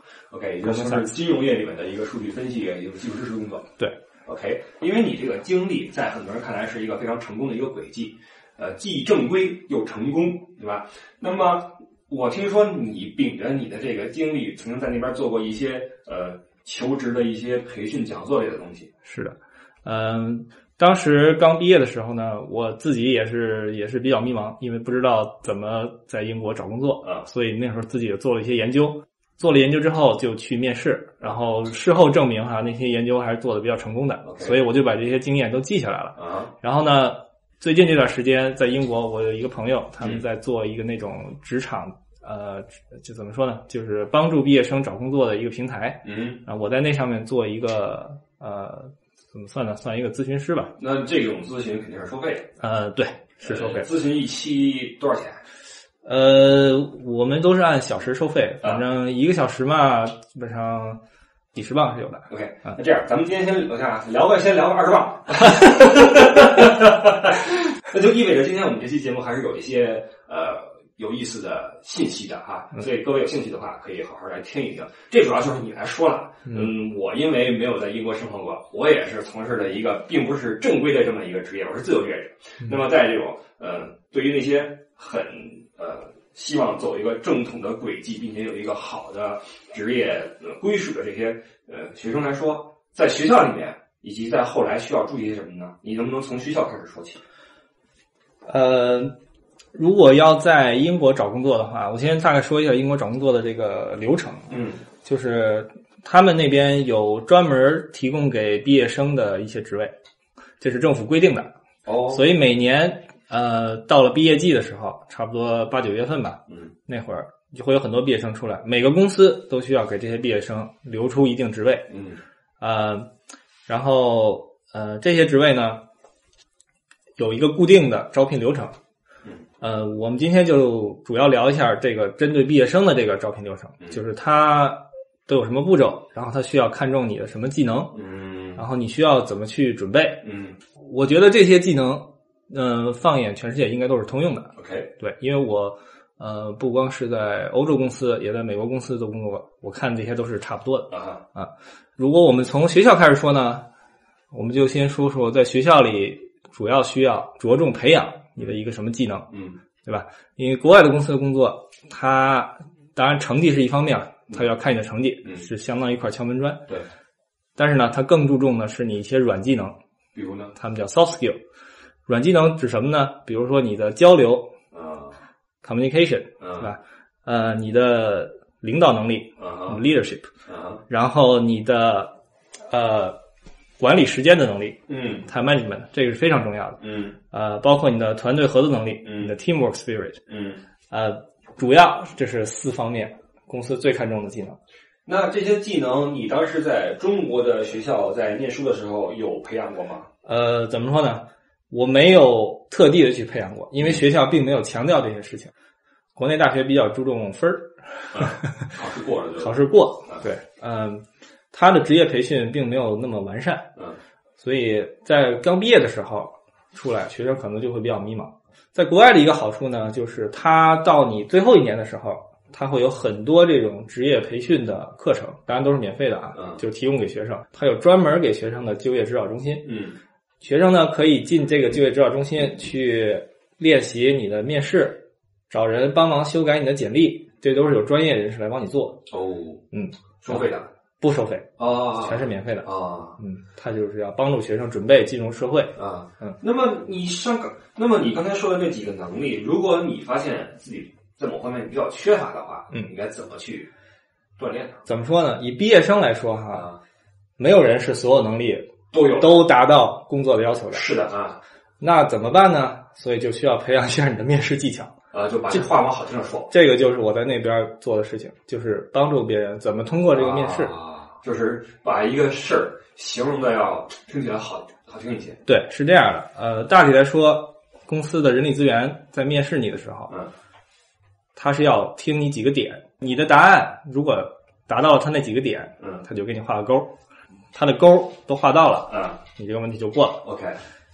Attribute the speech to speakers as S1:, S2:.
S1: OK，也就是说是金融业里面的一个数据分析，也就是技术支持工作。
S2: 对
S1: ，OK，因为你这个经历在很多人看来是一个非常成功的一个轨迹，呃，既正规又成功，对吧？那么我听说你秉着你的这个经历，曾经在那边做过一些呃求职的一些培训讲座类的东西。
S2: 是的，嗯，当时刚毕业的时候呢，我自己也是也是比较迷茫，因为不知道怎么在英国找工作
S1: 啊
S2: 所以那时候自己也做了一些研究。做了研究之后就去面试，然后事后证明哈、那些研究还是做的比较成功的
S1: OK
S2: 所以我就把这些经验都记下来了。
S1: 啊，
S2: 然后呢，最近这段时间在英国，我有一个朋友，他
S1: 嗯
S2: 们在做一个那种职场呃，就怎么说呢，就是帮助毕业生找工作的一个平台。
S1: 嗯，
S2: 啊，我在那上面做一个呃，怎么算呢？算一个咨询师吧。
S1: 那这种咨询肯定是收费的，
S2: 呃，对，是收费
S1: 呃。咨询一期多少钱？啊
S2: 呃，我们都是按小时收费，
S1: 啊
S2: 反正一个小时嘛，基本上几十磅是有的。
S1: OK，、
S2: 啊
S1: 那这样，咱们今天先留下，聊个先聊个二十磅， 那就意味着今天我们这期节目还是有一些呃有意思的信息的哈，所以各位有兴趣的话，可以好好来听一听。这主要就是你来说了，嗯，我因为没有在英国生活过，我也是从事的一个并不是正规的这么一个职业，我是自由职业者。
S2: 嗯
S1: 那么在这种呃，对于那些很呃希望走一个正统的轨迹，并且有一个好的职业、呃、归属的这些呃学生来说，在学校里面以及在后来需要注意些什么呢？你能不能从学校开始说起？
S2: 呃，如果要在英国找工作的话，我先大概说一下英国找工作的这个流程，
S1: 嗯
S2: 就是他们那边有专门提供给毕业生的一些职位，这是政府规定的。
S1: 哦，
S2: 所以每年呃到了毕业季的时候，差不多八九月份吧，
S1: 嗯，
S2: 那会儿就会有很多毕业生出来，每个公司都需要给这些毕业生留出一定职位，
S1: 嗯
S2: 呃，然后呃，这些职位呢有一个固定的招聘流程
S1: 嗯。
S2: 呃，我们今天就主要聊一下这个针对毕业生的这个招聘流程
S1: 嗯，
S2: 就是它都有什么步骤，然后它需要看重你的什么技能，
S1: 嗯
S2: 然后你需要怎么去准备。
S1: 嗯
S2: 我觉得这些技能，嗯、放眼全世界应该都是通用的。
S1: ，OK，
S2: 对，因为我呃不光是在欧洲公司，也在美国公司做工作过，我看这些都是差不多的。
S1: 啊哈，
S2: 如果我们从学校开始说呢，我们就先说说在学校里主要需要着重培养你的一个什么技能，
S1: 嗯
S2: 对吧？因为国外的公司的工作，它当然成绩是一方面，它要看你的成绩，
S1: 嗯
S2: 是相当于一块敲门砖。
S1: 对，
S2: 但是呢，它更注重的是你一些软技能，
S1: 比如呢，
S2: 他们叫 soft skill。软技能指什么呢？比如说你的交流
S1: 啊
S2: communication，
S1: 嗯
S2: 是吧？呃，你的领导能力
S1: 啊哈
S2: （leadership），
S1: 啊哈，
S2: 然后你的呃管理时间的能力
S1: 嗯
S2: （time management），这个是非常重要的。
S1: 嗯
S2: 呃，包括你的团队合作能力，
S1: 嗯
S2: 你的 teamwork spirit，
S1: 嗯，
S2: 呃，主要这是四方面公司最看重的技能。
S1: 那这些技能你当时在中国的学校在念书的时候有培养过 吗？
S2: 呃，怎么说呢？我没有特地的去培养过，因为学校并没有强调这些事情。国内大学比较注重分儿，
S1: 考试过了就
S2: 考，试过
S1: 啊，
S2: 对，嗯、他的职业培训并没有那么完善，
S1: 嗯
S2: 所以在刚毕业的时候出来，学生可能就会比较迷茫。在国外的一个好处呢，就是他到你最后一年的时候，他会有很多这种职业培训的课程，当然都是免费的啊
S1: 嗯，
S2: 就提供给学生。他有专门给学生的就业指导中心，
S1: 嗯
S2: 学生呢可以进这个就业指导中心去练习你的面试，找人帮忙修改你的简历，这都是有专业人士来帮你做，
S1: 哦，
S2: 嗯，
S1: 收费的
S2: 不收费，
S1: 啊
S2: 全是免费的。
S1: 啊。
S2: 嗯，他就是要帮助学生准备进入社会。
S1: 啊，
S2: 嗯
S1: 那么你上岗，那么你刚才说的那几个能力，如果你发现自己在某方面比较缺乏的话，
S2: 嗯
S1: 你该怎么去锻炼它
S2: 怎么说呢？以毕业生来说哈，
S1: 啊？
S2: 没有人是所有能力
S1: 都有，
S2: 都达到工作的要求的。
S1: 是的啊，
S2: 那怎么办呢？所以就需要培养一下你的面试技巧。
S1: 啊，就把这话往好听上说，
S2: 这个就是我在那边做的事情，就是帮助别人怎么通过这个面试。
S1: 啊，就是把一个事儿形容的要听起来好好听一些，
S2: 对，是这样的。呃，大体来说，公司的人力资源在面试你的时候，
S1: 嗯
S2: 他是要听你几个点，你的答案如果达到了他那几个点，
S1: 嗯
S2: 他就给你画个勾，他的勾都画到了，
S1: 啊
S2: 你这个问题就过了。
S1: ，OK，